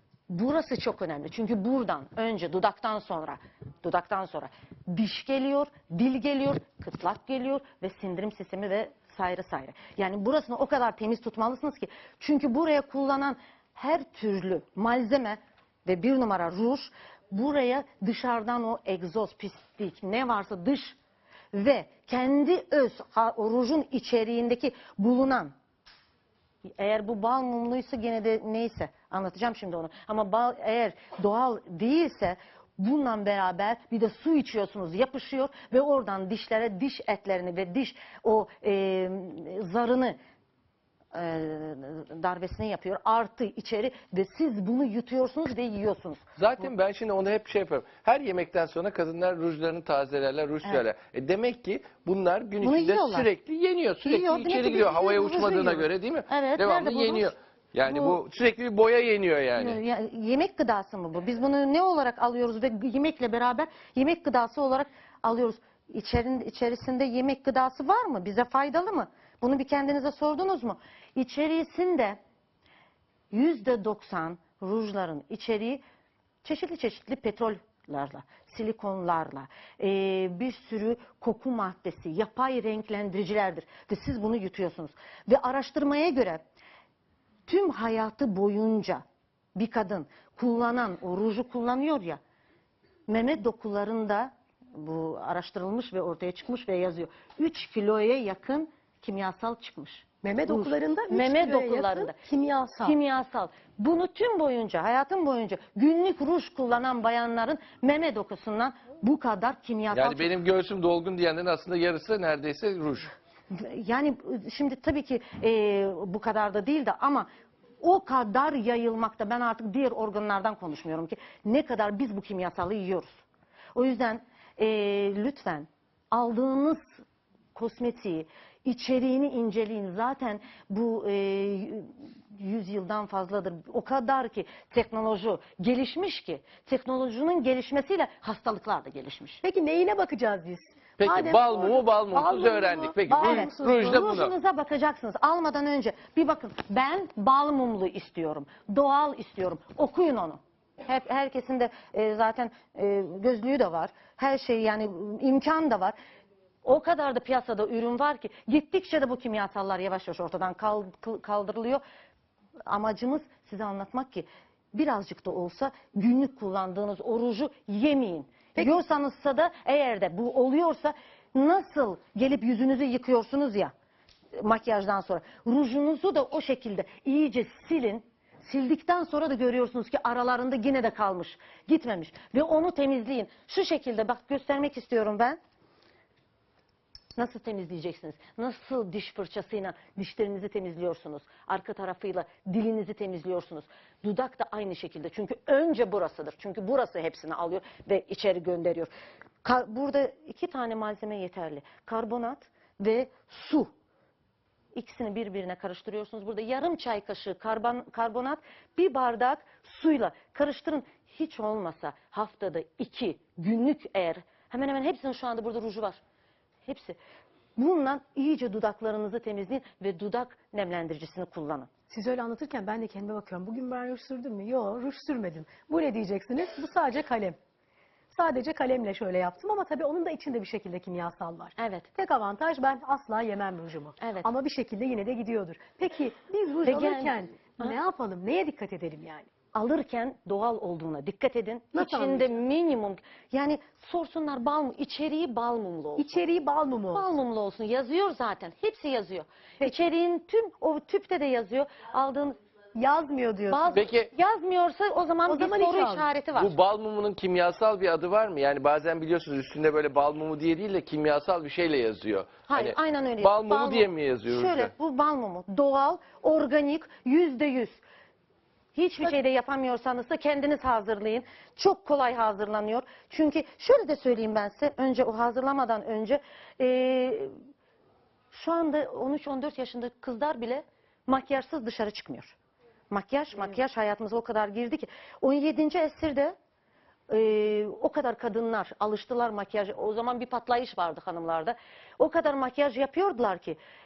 burası çok önemli. Çünkü buradan önce dudaktan sonra dudaktan sonra diş geliyor, dil geliyor, kıtlak geliyor ve sindirim sistemi ve sayrı sayrı. Yani burasını o kadar temiz tutmalısınız ki. Çünkü buraya kullanan her türlü malzeme ve bir numara ruj buraya dışarıdan o egzoz, pislik ne varsa dış ve kendi öz o rujun içeriğindeki bulunan eğer bu bal mumluysa gene de neyse anlatacağım şimdi onu. Ama bal eğer doğal değilse bununla beraber bir de su içiyorsunuz yapışıyor ve oradan dişlere diş etlerini ve diş o e, zarını e, darbesini yapıyor artı içeri ve siz bunu yutuyorsunuz ve yiyorsunuz. Zaten ben şimdi onu hep şey yapıyorum. Her yemekten sonra kadınlar rujlarını tazelerler, ruj sürerler. E demek ki bunlar gün Bunu içinde yiyorlar. sürekli yeniyor. Sürekli Yiyor, içeri ki gidiyor. biz Havaya uçmadığına yiyoruz. göre değil mi? Evet, Devamlı nerede bu ruj? yeniyor. Yani Bu- bu, sürekli bir boya yeniyor yani. Yani yemek gıdası mı bu? Biz bunu ne olarak alıyoruz ve yemekle beraber yemek gıdası olarak alıyoruz. İçerin, içerisinde yemek gıdası var mı? Bize faydalı mı? Bunu bir kendinize sordunuz mu? İçerisinde yüzde doksan rujların içeriği çeşitli çeşitli petrollerle, silikonlarla, eee, bir sürü koku maddesi, yapay renklendiricilerdir. Ve siz bunu yutuyorsunuz. Ve araştırmaya göre tüm hayatı boyunca bir kadın kullanan o ruju kullanıyor ya meme dokularında bu araştırılmış ve ortaya çıkmış ve yazıyor. 3 kiloya yakın kimyasal çıkmış. Meme Ruj. dokularında üç meme kiloya yakın dokularında kimyasal. kimyasal. Bunu tüm boyunca, hayatın boyunca günlük ruj kullanan bayanların meme dokusundan bu kadar kimyasal Yani benim göğsüm dolgun diyenlerin aslında yarısı neredeyse ruj. Yani şimdi tabii ki e, bu kadar da değil de ama o kadar yayılmakta ben artık diğer organlardan konuşmuyorum ki ne kadar biz bu kimyasalı yiyoruz. O yüzden e, lütfen aldığınız kosmetiği içeriğini inceleyin. Zaten bu e, 100 yıldan fazladır. O kadar ki teknoloji gelişmiş ki teknolojinin gelişmesiyle hastalıklar da gelişmiş. Peki neyine bakacağız biz? Peki Madem bal doğru- mumu bal mumsuz mumu, öğrendik. Peki bal mumsuz. ruj da bunu. Rujunuza bakacaksınız. Almadan önce bir bakın. Ben bal mumlu istiyorum. Doğal istiyorum. Okuyun onu. Hep herkesin de e, zaten e, gözlüğü de var. Her şey yani imkan da var. O kadar da piyasada ürün var ki gittikçe de bu kimyasallar yavaş yavaş ortadan kal- kaldırılıyor. Amacımız size anlatmak ki birazcık da olsa günlük kullandığınız o ruju yemeyin. Yiyorsanızsa da eğer de bu oluyorsa nasıl gelip yüzünüzü yıkıyorsunuz ya makyajdan sonra. Rujunuzu da o şekilde iyice silin. Sildikten sonra da görüyorsunuz ki aralarında yine de kalmış, gitmemiş. Ve onu temizleyin. Şu şekilde bak göstermek istiyorum ben. Nasıl temizleyeceksiniz? Nasıl diş fırçasıyla dişlerinizi temizliyorsunuz? Arka tarafıyla dilinizi temizliyorsunuz. Dudak da aynı şekilde. Çünkü önce burasıdır. Çünkü burası hepsini alıyor ve içeri gönderiyor. Ka- Burada iki tane malzeme yeterli. Karbonat ve su. İkisini birbirine karıştırıyorsunuz. Burada yarım çay kaşığı karbon, karbonat, bir bardak suyla karıştırın. Hiç olmasa haftada iki günlük eğer hemen hemen hepsinin şu anda burada ruju var. Hepsi. Bununla iyice dudaklarınızı temizleyin ve dudak nemlendiricisini kullanın. Siz öyle anlatırken ben de kendime bakıyorum. Bugün ben ruj sürdüm mü? Yok ruj sürmedim. Bu ne diyeceksiniz? Bu sadece kalem. Sadece kalemle şöyle yaptım ama tabii onun da içinde bir şekilde kimyasal var. Evet. Tek avantaj ben asla yemem rujumu. Evet. Ama bir şekilde yine de gidiyordur. Peki biz ruj gel- alırken Ha? ne yapalım? Neye dikkat edelim yani? Alırken doğal olduğuna dikkat edin. Nasıl İçinde anlayacağım? minimum yani sorsunlar bal mı? İçeriği bal mumlu olsun. İçeriği bal mumu. Bal mumlu olsun. Yazıyor zaten. Hepsi yazıyor. İçeriğin tüm o tüpte de yazıyor. Aldığınız Yazmıyor diyorsun. bazı Peki- yazmıyorsa o zaman O bir zaman soru hiç alma. işareti var. Bu bal mumunun kimyasal bir adı var mı? Yani bazen biliyorsunuz üstünde böyle bal mumu diye değil de kimyasal bir şeyle yazıyor. Hayır, Hani aynen öyle. Bal mumu Bal diye mi yazıyor? Şöyle, bu bal mumu. Doğal, organik, yüzde yüz. Hiçbir şey de yapamıyorsanız da kendiniz hazırlayın. Çok kolay hazırlanıyor. Çünkü şöyle de söyleyeyim ben size. Önce o hazırlamadan önce eee, Şu anda 13-14 yaşında kızlar bile makyajsız dışarı çıkmıyor. Makyaj, makyaj hayatımıza o kadar girdi ki 17. esirde e, o kadar kadınlar alıştılar makyaj. O zaman bir patlayış vardı hanımlarda. O kadar makyaj yapıyordular ki